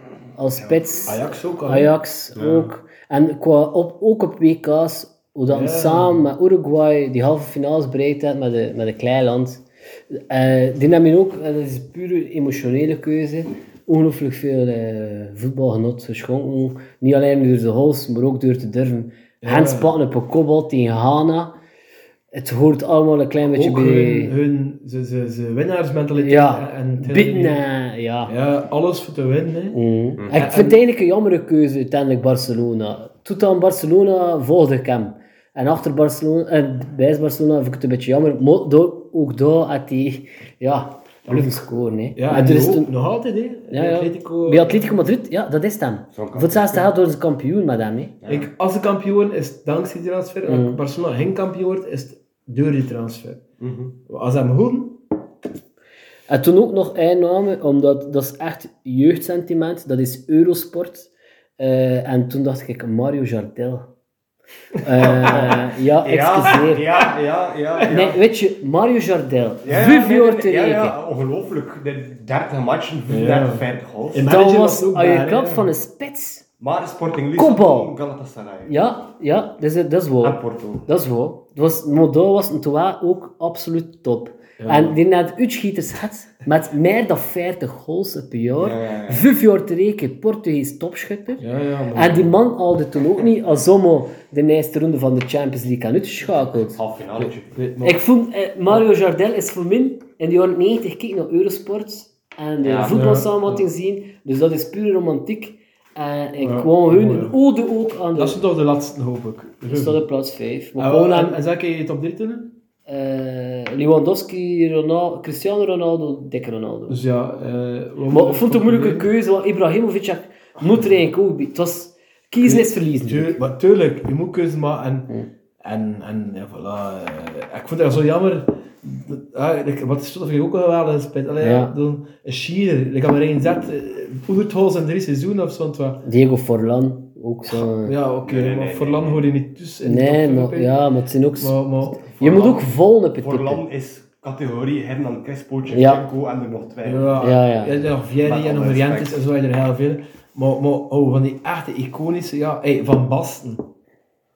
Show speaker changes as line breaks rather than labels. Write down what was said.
als spits,
Ajax ook al.
Ajax ook. En qua op, ook op WK's, hoe dan
Ja.
samen met Uruguay die halve finales bereikt had met, de, met een klein land. Eh, die hebben ook, en dat is een pure emotionele keuze, ongelooflijk veel eh, voetbalgenot geschonken. Niet alleen door de goals, maar ook door te durven. Handspatten op een kopbal tegen Ghana. Het hoort allemaal een klein beetje
Ook
bij...
hun, hun ze, ze, ze winnaarsmentaliteit.
ja,
en, en
bitten, eh, ja.
Ja, alles voor te winnen. hè.
Mm. Ik vind het eigenlijk een jammere keuze uiteindelijk Barcelona. Tot aan Barcelona volgde ik hem. En achter Barcelona, en bij Barcelona vind ik het een beetje jammer. Maar door, ook daar had hij, ja, blijven scoren. Hè.
Ja,
en
en
er is
nog-
toen,
nog altijd, hè?
ja,
Bij
ja.
Atletico.
bij Atletico Madrid, ja, dat is het hem. Voor hetzelfde geld worden ze kampioen met hem. Hè.
Ik, als de kampioen is dankzij die transfer,
Mm.
en als Barcelona geen kampioen wordt, is het door die transfer. Als ze hem horen,
En toen ook nog eindnamen, omdat dat is echt jeugdsentiment, dat is Eurosport. Eh, en toen dacht ik, Mario Jardel. Eh, ja, excuseer.
ja, ja, ja. ja.
Nee, weet je, Mario Jardel,
Ja, ja,
vijf
nee,
jaar
nee,
te
ja,
rekenen.
ja, ongelooflijk. De 30 matchen, 35, 50 goals.
In-
Dat
Manager
was
was ook
aan je
daar,
kant
hè.
van een spits.
Maar Sporting
Kopbal.
Lisbon, Galatasaray.
Ja, ja, dat is, dat is waar.
En Porto.
Dat is waar. Het was, maar dat was een toa ook absoluut top. En die net uitschieters had, met meer dan 40 goals per jaar.
Ja, ja, ja.
Vijf jaar te rekenen, Portugees topschutter.
ja, ja, maar-
En die man haalde toen ook niet als zomaar de eerste ronde van de Champions League aan uitgeschakeld.
Half finaletje.
Weet maar-
Ik vond eh, Mario Jardel is voor min in de jaren 90 keek ik naar Eurosport en de voetbalsamenvatting zien. Dus dat is pure romantiek. En ik
Ja,
kwam hun
mooi,
een
ja.
ode ook aan de.
Dat is toch de laatste, hoop ik.
Ik stond op plaats 5. Maar
En,
gewoon
en,
aan
en zou ik je top 3 tellen?
eh, Lewandowski, Ronaldo, Cristiano Ronaldo, dikke Ronaldo.
Dus ja... eh, wat
maar
moet
ik
ik
vond het een moeilijke
proberen?
keuze, want Ibrahimovic had- moet er eigenlijk ook bij. Het was kiezen is verliezen.
Tuur- maar tuurlijk, je moet keuze maken. En En, en ja, voilà. eh, Ik vond dat zo jammer. Dat- ah, like, wat is dat ook wel eens bij allee,
Ja.
ja. dan een Schier, ik had maar één zet, eh, Oerthols in drie seizoenen of zo'n twa.
Diego Forlan, ook zo.
Ja, oké,
Nee, nee,
maar
nee,
Forlan
nee.
hoorde niet tussen. in de
nee,
top
maar,
vijf, hè.
ja, maar het zijn ook... s-
Maar, maar,
je moet ook vol op het
Voor
tikken.
Lan is categorie Hernan Crespo,
Ja.
Chepco en er nog twee.
ja,
Ja,
ja,
ja.
ja. nog Vieri
Met
en nog
alle
Rientes
respect.
en zo heb je er heel veel. Maar, maar oh, van die echte iconische, ja, hey, Van Basten.